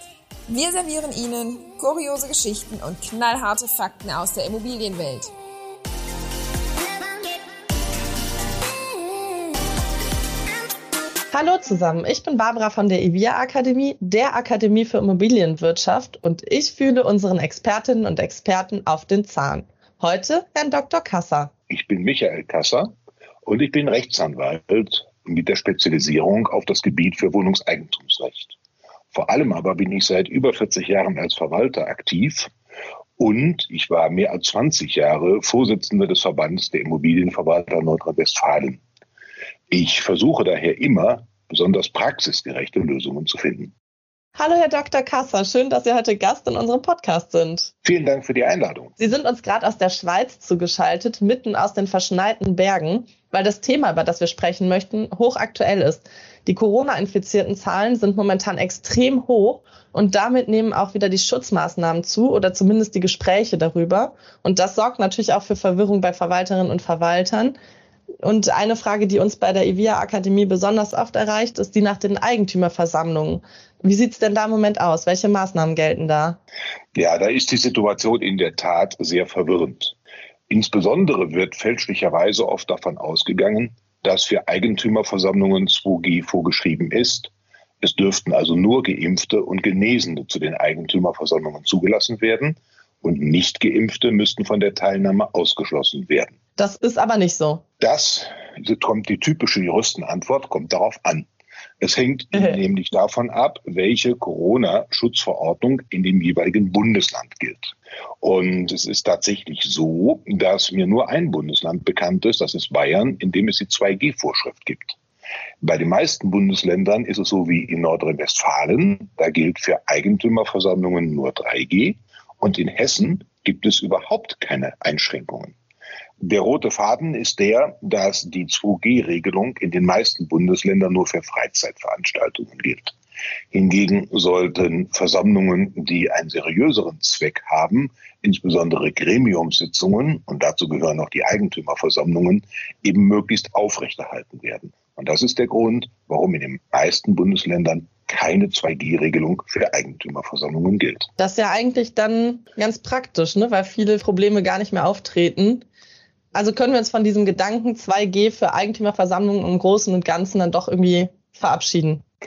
Wir servieren Ihnen kuriose Geschichten und knallharte Fakten aus der Immobilienwelt. Hallo zusammen, ich bin Barbara von der EVIA Akademie, der Akademie für Immobilienwirtschaft und ich fühle unseren Expertinnen und Experten auf den Zahn. Heute Herrn Dr. Kasser. Ich bin Michael Kasser und ich bin Rechtsanwalt mit der Spezialisierung auf das Gebiet für Wohnungseigentumsrecht. Vor allem aber bin ich seit über 40 Jahren als Verwalter aktiv und ich war mehr als 20 Jahre Vorsitzender des Verbandes der Immobilienverwalter Nordrhein-Westfalen. Ich versuche daher immer, besonders praxisgerechte Lösungen zu finden. Hallo, Herr Dr. Kasser. Schön, dass Sie heute Gast in unserem Podcast sind. Vielen Dank für die Einladung. Sie sind uns gerade aus der Schweiz zugeschaltet, mitten aus den verschneiten Bergen, weil das Thema, über das wir sprechen möchten, hochaktuell ist. Die Corona-infizierten Zahlen sind momentan extrem hoch und damit nehmen auch wieder die Schutzmaßnahmen zu oder zumindest die Gespräche darüber. Und das sorgt natürlich auch für Verwirrung bei Verwalterinnen und Verwaltern. Und eine Frage, die uns bei der EVIA Akademie besonders oft erreicht, ist die nach den Eigentümerversammlungen. Wie sieht es denn da im Moment aus? Welche Maßnahmen gelten da? Ja, da ist die Situation in der Tat sehr verwirrend. Insbesondere wird fälschlicherweise oft davon ausgegangen, dass für Eigentümerversammlungen 2G vorgeschrieben ist. Es dürften also nur Geimpfte und Genesene zu den Eigentümerversammlungen zugelassen werden und Nicht-Geimpfte müssten von der Teilnahme ausgeschlossen werden. Das ist aber nicht so. Das kommt die typische Juristenantwort, kommt darauf an. Es hängt nämlich davon ab, welche Corona-Schutzverordnung in dem jeweiligen Bundesland gilt. Und es ist tatsächlich so, dass mir nur ein Bundesland bekannt ist, das ist Bayern, in dem es die 2G-Vorschrift gibt. Bei den meisten Bundesländern ist es so wie in Nordrhein-Westfalen. Da gilt für Eigentümerversammlungen nur 3G. Und in Hessen gibt es überhaupt keine Einschränkungen. Der rote Faden ist der, dass die 2G-Regelung in den meisten Bundesländern nur für Freizeitveranstaltungen gilt. Hingegen sollten Versammlungen, die einen seriöseren Zweck haben, insbesondere Gremiumssitzungen, und dazu gehören auch die Eigentümerversammlungen, eben möglichst aufrechterhalten werden. Und das ist der Grund, warum in den meisten Bundesländern keine 2G-Regelung für Eigentümerversammlungen gilt. Das ist ja eigentlich dann ganz praktisch, ne? weil viele Probleme gar nicht mehr auftreten, also können wir uns von diesem Gedanken 2G für Eigentümerversammlungen im Großen und Ganzen dann doch irgendwie verabschieden?